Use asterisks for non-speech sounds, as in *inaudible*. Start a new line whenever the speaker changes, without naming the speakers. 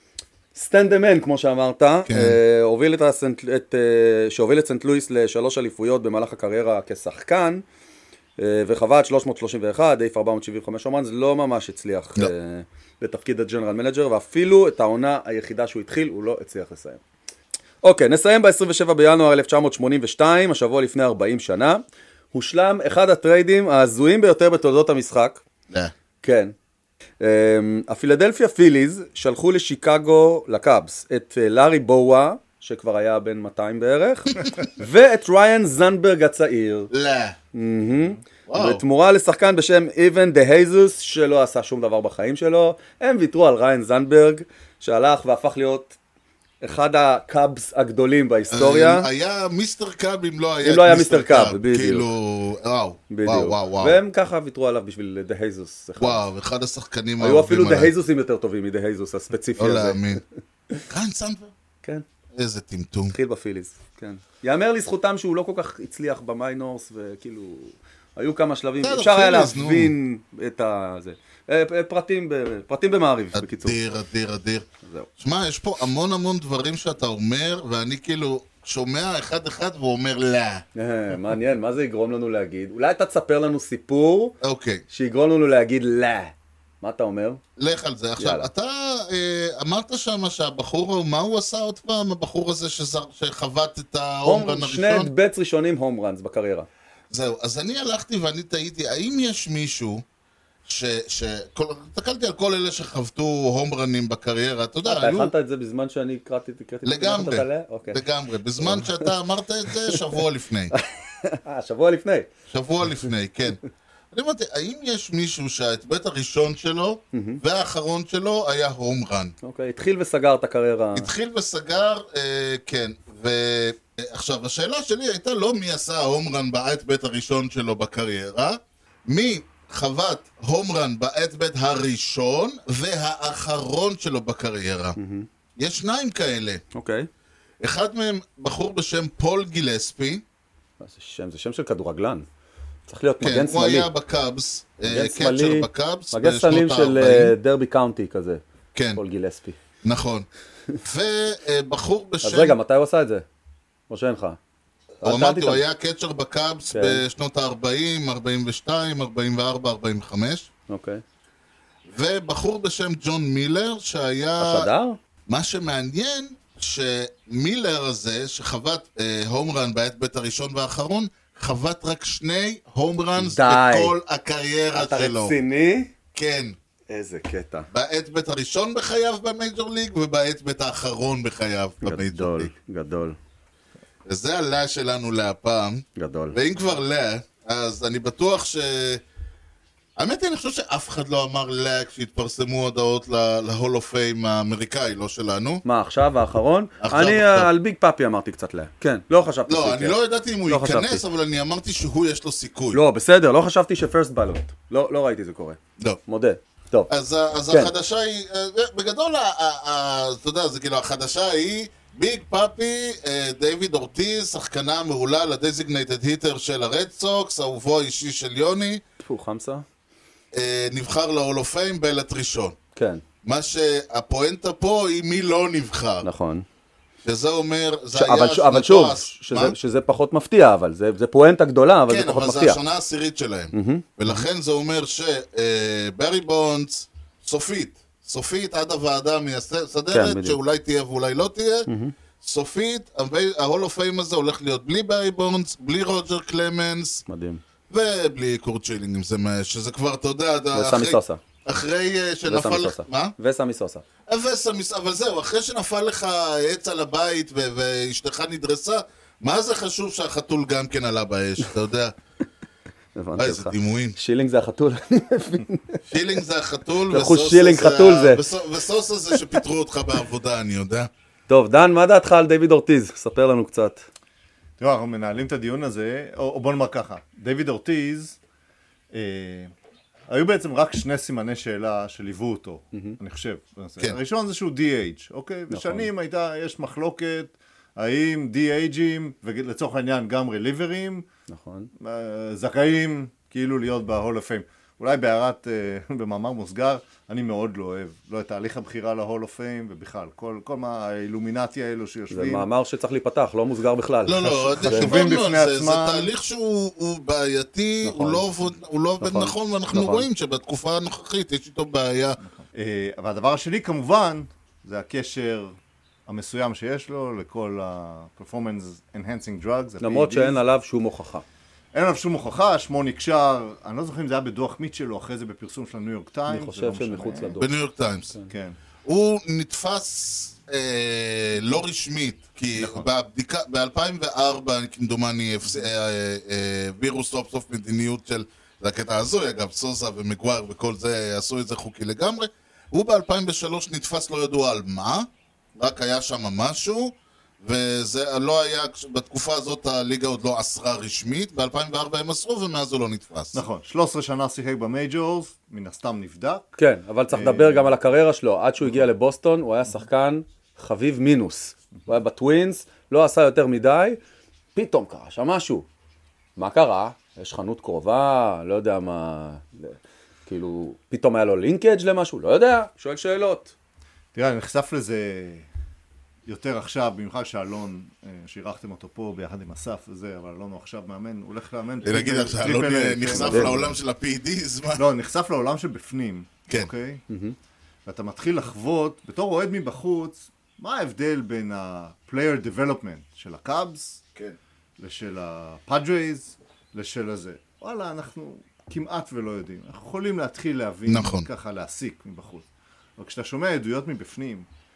סטנדמן, כמו שאמרת,
כן.
אה, הוביל את הסנט, את, אה, שהוביל את סנט לואיס לשלוש אליפויות במהלך הקריירה כשחקן, אה, וחווה את 331, העיף 475 אומן, זה לא ממש הצליח
לא.
אה, לתפקיד הג'נרל מנג'ר, ואפילו את העונה היחידה שהוא התחיל, הוא לא הצליח לסיים. אוקיי, נסיים ב-27 בינואר 1982, השבוע לפני 40 שנה. הושלם אחד הטריידים ההזויים ביותר בתולדות המשחק.
לא.
כן. Um, הפילדלפיה פיליז שלחו לשיקגו, לקאבס, את uh, לארי בואה, שכבר היה בן 200 בערך, *laughs* ואת ריין זנברג הצעיר.
לא.
בתמורה לשחקן בשם איבן דה הייזוס, שלא עשה שום דבר בחיים שלו, הם ויתרו על ריין זנברג, שהלך והפך להיות אחד הקאבס הגדולים בהיסטוריה.
אה, היה מיסטר קאב אם לא היה
אם
את
לא היה מיסטר קאב, בדיוק.
כאילו, וואו. וואו, וואו, וואו.
והם ככה ויתרו עליו בשביל דה הייזוס.
וואו, אחד השחקנים
היו אפילו דה. הייזוסים יותר טובים מדה הייזוס הספציפי
לא
הזה.
להאמין. *laughs* ריין סנדברג?
כן,
איזה טמטום.
התחיל בפיליז, כן. יאמר לזכותם שהוא לא כל כך הצליח במיינורס, וכאילו, היו כמה שלבים, אפשר היה. להבין את ה... אה, אה, פרטים, פרטים במעריב, בקיצור.
אדיר, אדיר, אדיר.
זהו.
שמע, יש פה המון המון דברים שאתה אומר, ואני כאילו שומע אחד-אחד ואומר לא.
אה, מעניין, מה זה יגרום לנו להגיד? אולי אתה תספר לנו סיפור
אוקיי,
שיגרום לנו להגיד לא. מה אתה אומר?
לך על זה. עכשיו,
יאללה.
אתה אה, אמרת שם שהבחור, מה הוא עשה עוד פעם, הבחור הזה שזר- שחבט את ההומרן
שני
הראשון?
אדבטס ראשונים הום ראנס בקריירה.
זהו, אז אני הלכתי ואני תהיתי, האם יש מישהו ש... ש... כל... הסתכלתי על כל אלה שחבטו הומרנים בקריירה, אתה יודע,
אתה
היו...
הכנת את זה בזמן שאני הקראתי, הקראתי?
לגמרי,
אוקיי.
לגמרי. בזמן שאתה אמרת את זה, שבוע לפני. *laughs*
אה, שבוע לפני.
שבוע לפני, כן. *laughs* אני אמרתי, האם יש מישהו שההיבט הראשון שלו והאחרון שלו היה הום רן?
אוקיי, התחיל וסגר את הקריירה.
התחיל וסגר, אה, כן. ועכשיו, השאלה שלי הייתה לא מי עשה ההום רן הראשון שלו בקריירה, מי חוות הום רן באט-בט הראשון והאחרון שלו בקריירה. יש שניים כאלה.
אוקיי.
אחד מהם בחור בשם פול גילספי,
מה זה שם? זה שם של כדורגלן. צריך להיות
כן,
מגן
הוא
שמאלי.
היה בקאבס, אה,
מגן
קצ'ר
שמאלי,
בקאבס,
מגן
בשנות
של
ה-40.
אה, דרבי קאונטי כזה.
כן,
פול גילספי.
נכון. *laughs* ובחור בשם...
אז רגע, מתי הוא עשה את זה? או שאין לך?
הוא אמרתי, הוא. היה קצ'ר בקאבס
כן.
בשנות ה-40, 42, 44, 45,
אוקיי.
ובחור בשם ג'ון מילר, שהיה...
השדר?
מה שמעניין, שמילר הזה, שחבט אה, הום רן בעת בית הראשון והאחרון, חבט רק שני הום ראנס. בכל הקריירה
אתה
שלו.
רציני?
כן.
איזה קטע.
בעת בית הראשון בחייו במייג'ור ליג, ובעת בית האחרון בחייו במייג'ור
גדול,
ליג.
גדול,
וזה הלה שלנו להפעם.
גדול.
ואם כבר לה, אז אני בטוח ש... האמת היא, אני חושב שאף אחד לא אמר לה כשהתפרסמו הודעות להול אוף פיים האמריקאי, לא שלנו.
מה, עכשיו האחרון?
עכשיו,
אני
עכשיו.
אה, על ביג פאפי אמרתי קצת לה. כן, לא חשבתי
לא, אני. לא ידעתי אם הוא
לא
ייכנס,
חשבתי.
אבל אני אמרתי שהוא יש לו סיכוי.
לא, בסדר, לא חשבתי שפרסט בלוט. לא לא ראיתי זה קורה.
לא.
מודה. טוב.
אז, אז
כן.
החדשה היא, אה, בגדול, אתה יודע, זה כאילו, החדשה היא ביג פאפי, אה, דיוויד אורטיז, שחקנה המעולה לדזיגנייטד היטר של הרד סוקס, אהובו האישי של יוני,
טפו, חמסה?
אה, נבחר להול אוף פיים באלת ראשון.
כן,
מה שהפואנטה פה היא מי לא נבחר.
נכון.
שזה אומר, זה
ש-
היה
אבל ש- אבל שוב,
שנתו-
שזה-
מה?
שזה פחות מפתיע, אבל זה זה פואנטה גדולה, אבל
כן,
זה פחות
אבל זה
מפתיע.
השנה העשירית שלהם. ולכן זה אומר שברי בונדס, סופית, סופית עד הוועדה
כן,
המסדרת,
בדיוק.
שאולי תהיה ואולי לא תהיה, סופית, ההול אוף פיים הזה הולך להיות בלי ברי בונדס, בלי רוג'ר קלמנס,
מדהים.
ובלי קורט שילינג, שזה כבר, אתה יודע, אתה-
וסמי
אחרי-
סוסה.
אחרי אה,
וסמי
שנפל לך...
סוסה.
מה?
וסמי סוסה.
וסמיס, אבל זהו, אחרי שנפל לך עץ על הבית ואשתך נדרסה, מה זה חשוב שהחתול גם כן עלה באש, אתה יודע?
הבנתי
איזה
אותך.
דימויים.
שילינג זה החתול, אני מבין.
שילינג זה החתול,
שילינג
זה
חתול
ה-
זה.
וסו- וסוסה זה שפיטרו אותך בעבודה, אני יודע.
טוב, דן, מה דעתך על דיוויד אורטיז? ספר לנו קצת.
תראו, אנחנו מנהלים את הדיון הזה, או, או בוא נאמר ככה, דיוויד אורטיז, אה, היו בעצם רק שני סימני שאלה שליוו אותו, אני חושב.
כן.
הראשון זה שהוא DH, אוקיי? ושנים הייתה, יש מחלוקת, האם DHים, ולצורך העניין גם רליברים,
נכון.
אה, זכאים כאילו להיות ב-Hall of Fame. אולי בהערת, אה, *laughs* במאמר מוסגר, אני מאוד לא אוהב, לא את תהליך הבחירה ל-Hall of Fame, ובכלל, כל, כל מה האילומינטי האלו
זה
שיושבים.
מאמר שצריך להיפתח, לא מוסגר בכלל.
לא, לא, *laughs*
חשובים
דיברנו
בפני
זה, זה
עצמם.
תהליך שהוא הוא בעייתי,
נכון.
הוא לא עובד- הוא לא עובד
נכון.
נכון, ואנחנו
נכון.
רואים שבתקופה הנוכחית יש איתו בעיה.
אה, והדבר השני כמובן, זה הקשר המסוים שיש לו לכל ה-performance enhancing drugs.
למרות
ה-PEDs.
שאין עליו שום הוכחה.
אין עליו שום הוכחה, שמו נקשר, אני לא זוכר אם זה היה בדוח מיטשל או אחרי זה בפרסום של הניו יורק טיימס.
אני חושב
לא.
שמחוץ לדוח.
בניו יורק טיימס.
כן.
הוא נתפס אה, לא רשמית, כי
נכון.
בבדיקה, ב-2004, כמדומני, העבירו סוף סוף מדיניות של, זה הקטע הזוי, אגב, סוזה ומגואר וכל זה, עשו את זה חוקי לגמרי. הוא ב-2003 נתפס לא ידוע על מה, רק היה שם משהו, וזה לא היה, בתקופה הזאת הליגה עוד לא אסרה רשמית, ב-2004 הם אסרו ומאז הוא לא נתפס.
נכון, 13 שנה שיחק במייג'ורס, מן הסתם נבדק.
כן, אבל צריך לדבר גם על הקריירה שלו. עד שהוא הגיע לבוסטון, הוא היה שחקן חביב מינוס. הוא היה בטווינס, לא עשה יותר מדי, פתאום קרה שם משהו. מה קרה? יש חנות קרובה, לא יודע מה... כאילו, פתאום היה לו לינקג' למשהו? לא יודע, שואל שאלות.
תראה, אני נחשף לזה יותר עכשיו, במיוחד שאלון, אה, שאירחתם אותו פה ביחד עם אסף וזה, אבל אלון הוא עכשיו מאמן, הוא הולך לאמן.
עכשיו, לא
טריפל איי, כן.
נחשף
מדהים.
לעולם של ה-PEDs, מה?
לא, נחשף לעולם שבפנים,
כן.
אוקיי? ואתה מתחיל לחוות, בתור אוהד מבחוץ, מה ההבדל בין ה-player development של הקאבס,
כן.
לשל הפאדרייז, לשל הזה. וואלה, אנחנו כמעט ולא יודעים. אנחנו יכולים להתחיל להבין,
נכון.
ככה להסיק מבחוץ. אבל כשאתה שומע עדויות מבפנים,